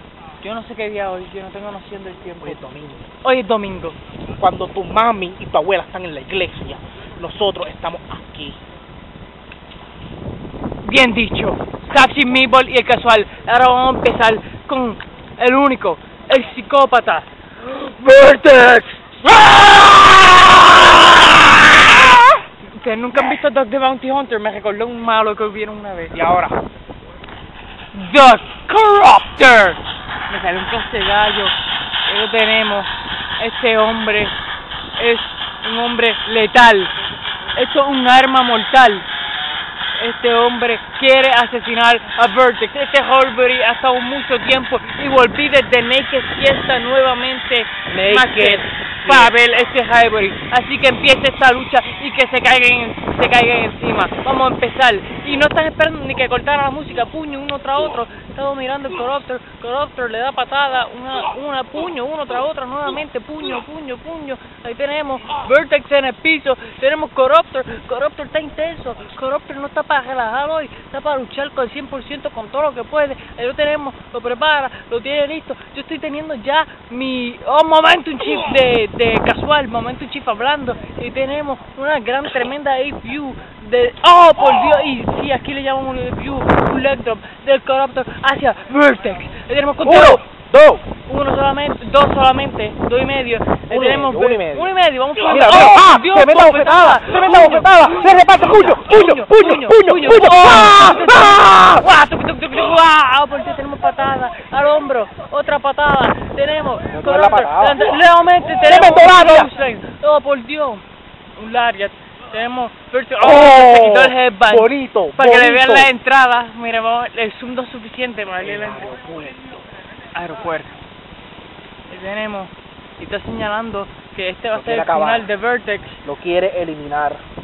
Yo no sé qué día hoy, yo no tengo noción del tiempo. Hoy es domingo. Hoy es domingo. Cuando tu mami y tu abuela están en la iglesia, nosotros estamos aquí. Bien dicho, Taxi Meatball y el casual. Ahora vamos a empezar con el único, el psicópata, Vertex. Ustedes nunca han visto Dog the Bounty Hunter, me recordó un malo que vieron una vez. Y ahora, The Corruptor. Me sale un clase de gallo. Ahí lo tenemos. Este hombre es un hombre letal. Esto es un arma mortal. Este hombre quiere asesinar a Vertex. Este Horbury ha estado mucho tiempo y volví desde Naked Fiesta nuevamente. Naked ver este Horbury. Así que empiece esta lucha y que se caigan, se caigan encima. Vamos a empezar. Y no están esperando ni que cortara la música, puño uno tras otro. Estamos mirando el Corruptor. Corruptor le da patada, una, una puño, uno tras otro, nuevamente puño, puño, puño. Ahí tenemos Vertex en el piso. Tenemos Corruptor. Corruptor está intenso. Corruptor no está para relajar hoy, está para luchar con el 100% con todo lo que puede. Ahí lo tenemos, lo prepara, lo tiene listo. Yo estoy teniendo ya mi oh, Momentum Chief de, de casual, Momentum Chief hablando. Y tenemos una gran, tremenda view de oh por Dios y sí aquí le llamamos un view un drop del Corruptor hacia Vertex Ahí tenemos uno, conteo dos, uno solamente dos solamente dos y medio y tenemos medio, uno y medio. uno y medio vamos por Mira, ¡Oh, ¡ah! Dios, ¡Tremenda bofetada! ¡Tremenda bofetada! ¡Se reparte puño! ¡Puño! ¡Puño! ¡Puño! ¡Puño! ¡Ah! ¡Ah! ¡Guau! Por Dios, tenemos patada al hombro, otra patada, tenemos Corruptor, nuevamente tenemos ¡Tremendo Lariat! Clothesline. Oh, por Dios, un Lariat, tenemos Vertex- ¡Oh! se quitó el headband. Bonito, para que le vean bonito. la entrada, mira, vamos, el zoom no es suficiente para verle la entrada. Aeropuerto. Y tenemos, y está señalando que este va a ser el acabar. final de Vertex. Lo quiere eliminar.